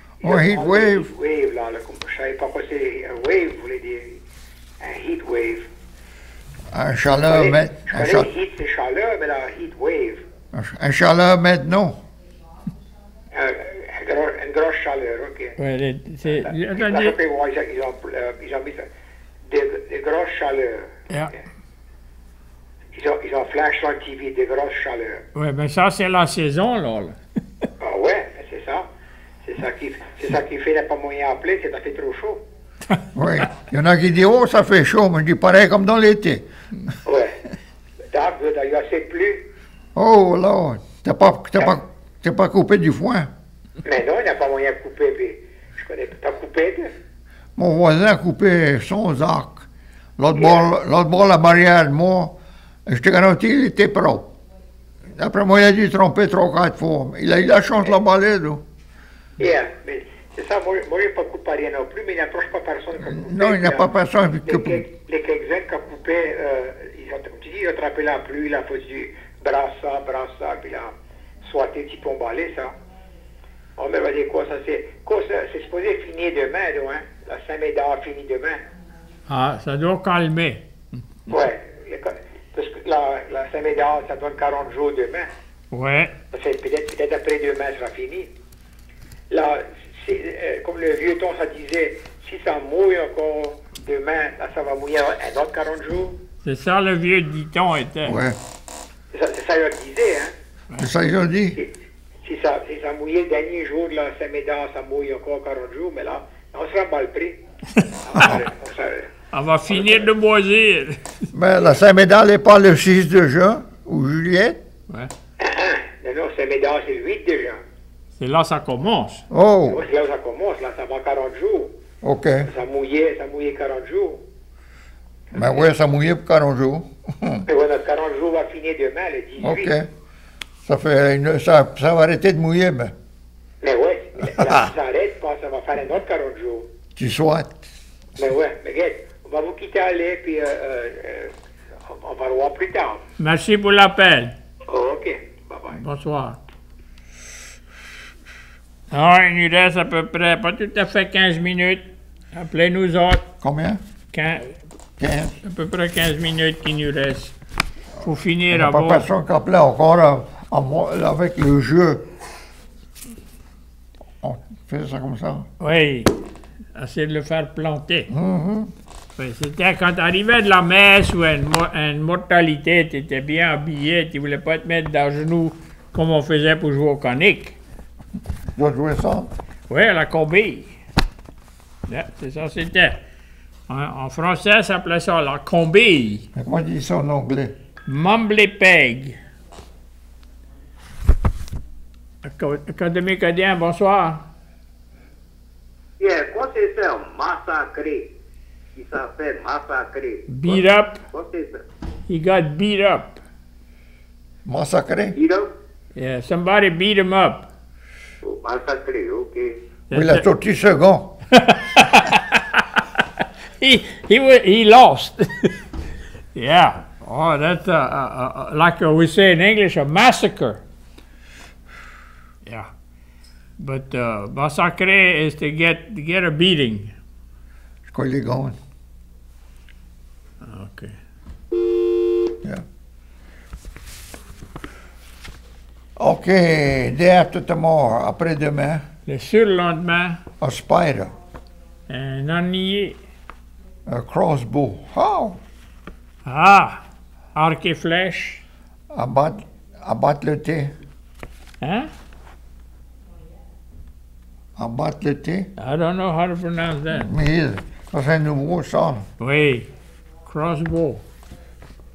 Oh, un heat wave. Heat wave, là, là, comme je savais pas quoi c'est un wave, voulait dire un heat wave. Un chaleur, mais, je un, heat, c'est chaleur, mais là, heat wave. un chaleur maintenant. Un, un gros, une grosse chaleur, ok. C'est- ouais, ils, ont, ils, ont, ils ont mis ça. Des, des grosses chaleurs. Yeah. Ils ont, ils ont flash sur la TV, des grosses chaleurs. Ouais, ben ça, c'est la saison, là. là. Ah ouais, mais c'est ça. C'est ça qui, c'est ça qui fait, il n'y a pas moyen d'appeler, c'est ça fait trop chaud. Oui. Il y en a qui disent, oh, ça fait chaud, mais je dis pareil comme dans l'été. Donc, y a assez plus. Oh, là, t'as pas, pas, pas coupé du foin. Mais non, il n'y a pas moyen de couper. Puis, je connais pas. T'as coupé, toi? Mon voisin a coupé son arc. L'autre bord, l'autre bord, la barrière de moi, je te garantis, il était propre. D'après moi, il a dû tromper trois, quatre fois. Il a eu la chance de la balayer, là. Yeah, mais c'est ça, moi, moi je n'ai pas coupé rien non plus, mais il n'approche pas personne qui a coupé. Non, il n'y a pas euh, personne qui quelques- les quelques-uns qui ont coupé, euh, ils ont, comme tu dis, ils ont attrapé la pluie, il a foutu brasse ça, brasse ça, puis là, soité, petit pont balai, ça. On me va dire quoi, ça c'est. Quoi, ça, c'est supposé finir demain, là, hein? La Saint-Médard finit demain. Ah, ça doit calmer. Ca- Parce que la, la Saint-Médard, ça donne 40 jours demain. Ouais. Fait peut-être peut après demain, ça sera fini. Là, si- euh, comme le vieux temps, ça disait, si ça mouille encore demain, là, ça va mouiller un autre 40 jours. C'est ça le vieux diton était. Ouais. C'est ça, c'est ça qu'il disait, hein. C'est ça qu'ils ont dit. Si, si ça, si ça mouillait le dernier jour de la Saint-Médard, ça mouille encore 40 jours, mais là, on sera mal pris. On va finir de moisir. Mais la Saint-Médard n'est pas le 6 de juin, ou Juliette. Ouais. non, non, Saint-Médard, c'est le 8 déjà. C'est là que ça commence. Oh, C'est là où ça commence, là, ça va 40 jours. OK. Ça mouillait, ça mouillait 40 jours. Mais ouais, ça mouillait pour 40 jours. Et ouais, notre 40 jours va finir demain, le 18. OK. Ça fait une, ça, ça va arrêter de mouiller, mais Mais ouais, là, si ça arrête pas, ça va faire un autre 40 jours. tu souhaites. Mais ouais, mais regarde, on va vous quitter aller, puis euh, euh, on, on va le voir plus tard. Merci pour l'appel. Oh, OK, bye bye. Bonsoir. Ah, il nous reste à peu près, pas tout à fait 15 minutes. Appelez-nous autres. Combien? 15 15. à peu près 15 minutes qui nous restent. Faut finir n'y a pas personne qui appelait encore euh, avec le jeu. On fait ça comme ça. Oui. Essayer de le faire planter. Mhm. Oui, C'était quand tu arrivais de la messe ou à une, à une mortalité, tu étais bien habillé, tu voulais pas te mettre dans genoux comme on faisait pour jouer au conique. Tu dois jouer ça? Oui, à la combille. C'est ça, c'était. En, en français, ça s'appelait ça la combille. Mais comment on dit ça en anglais? Mumbly peg. Académie bonsoir. Yeah, quoi c'est ça, massacré? Il s'appelle massacré. Beat up. Quoi c'est ça? He got beat up. Massacré? You know? Yeah, somebody beat him up. Oh, massacré, ok. Oui, il a sorti second. he he wa- he lost. yeah. Oh, that's uh, uh, uh, like we say in English, a massacre. Yeah. But uh, massacre is to get to get a beating. C'est quoi les gants? Okay. OK, day after tomorrow, après-demain, Le surlendemain, a spider, un ennuyé. a crossbow. Oh! Ah, arc et flèche. Abattre, abattre le thé. Hein? Abattre le thé. I don't know how to pronounce that. Mais ça, c'est un nouveau, ça. Oui. Crossbow.